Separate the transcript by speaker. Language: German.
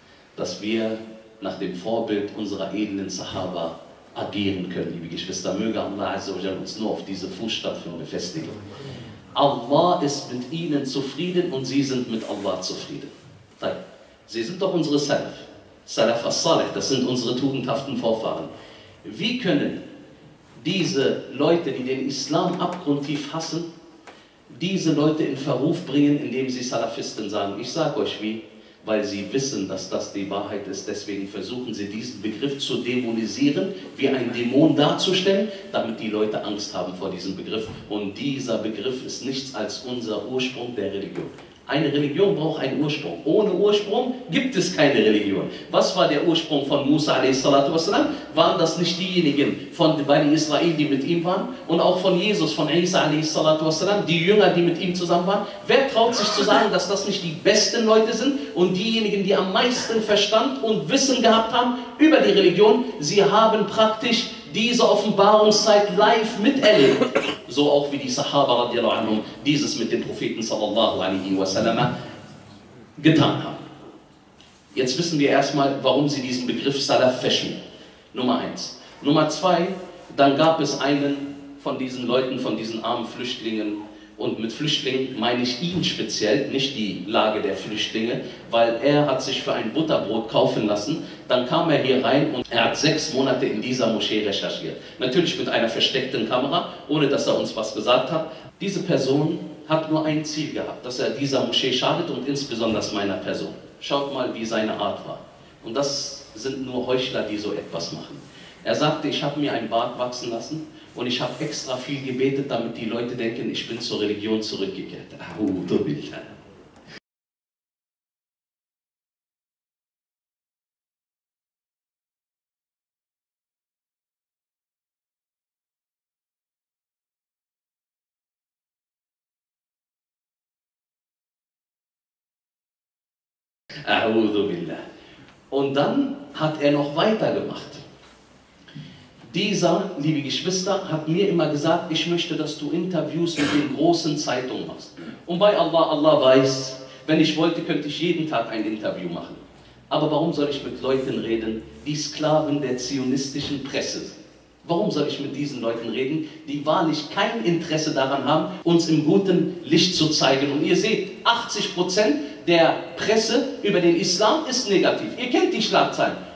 Speaker 1: Dass wir nach dem Vorbild unserer edlen Sahaba agieren können, liebe Geschwister. Möge Allah Azza wa uns nur auf diese Fußstapfen befestigen. Allah ist mit ihnen zufrieden und sie sind mit Allah zufrieden. Sie sind doch unsere Salaf. Salaf as-Salih, das sind unsere tugendhaften Vorfahren. Wie können diese Leute, die den Islam abgrundtief hassen, diese Leute in Verruf bringen, indem sie Salafisten sagen? Ich sage euch wie, weil sie wissen, dass das die Wahrheit ist. Deswegen versuchen sie diesen Begriff zu dämonisieren, wie ein Dämon darzustellen, damit die Leute Angst haben vor diesem Begriff. Und dieser Begriff ist nichts als unser Ursprung der Religion. Eine Religion braucht einen Ursprung. Ohne Ursprung gibt es keine Religion. Was war der Ursprung von Musa a.s.? Waren das nicht diejenigen von Bani Israel, die mit ihm waren? Und auch von Jesus, von Isa a.s., die Jünger, die mit ihm zusammen waren? Wer traut sich zu sagen, dass das nicht die besten Leute sind und diejenigen, die am meisten Verstand und Wissen gehabt haben über die Religion? Sie haben praktisch diese Offenbarungszeit live miterlebt. So auch wie die Sahaba anhum dieses mit dem Propheten sallallahu alaihi wasallam getan haben. Jetzt wissen wir erstmal, warum sie diesen Begriff Salaf fashion. Nummer eins. Nummer zwei, dann gab es einen von diesen Leuten, von diesen armen Flüchtlingen, und mit Flüchtlingen meine ich ihn speziell, nicht die Lage der Flüchtlinge, weil er hat sich für ein Butterbrot kaufen lassen. Dann kam er hier rein und er hat sechs Monate in dieser Moschee recherchiert. Natürlich mit einer versteckten Kamera, ohne dass er uns was gesagt hat. Diese Person hat nur ein Ziel gehabt, dass er dieser Moschee schadet und insbesondere meiner Person. Schaut mal, wie seine Art war. Und das sind nur Heuchler, die so etwas machen. Er sagte, ich habe mir ein Bart wachsen lassen und ich habe extra viel gebetet, damit die Leute denken, ich bin zur Religion zurückgekehrt. Und dann hat er noch weitergemacht. Dieser, liebe Geschwister, hat mir immer gesagt, ich möchte, dass du Interviews mit den großen Zeitungen machst. Und bei Allah, Allah weiß, wenn ich wollte, könnte ich jeden Tag ein Interview machen. Aber warum soll ich mit Leuten reden, die Sklaven der zionistischen Presse sind? Warum soll ich mit diesen Leuten reden, die wahrlich kein Interesse daran haben, uns im guten Licht zu zeigen? Und ihr seht, 80% der Presse über den Islam ist negativ. Ihr kennt die Schlagzeilen.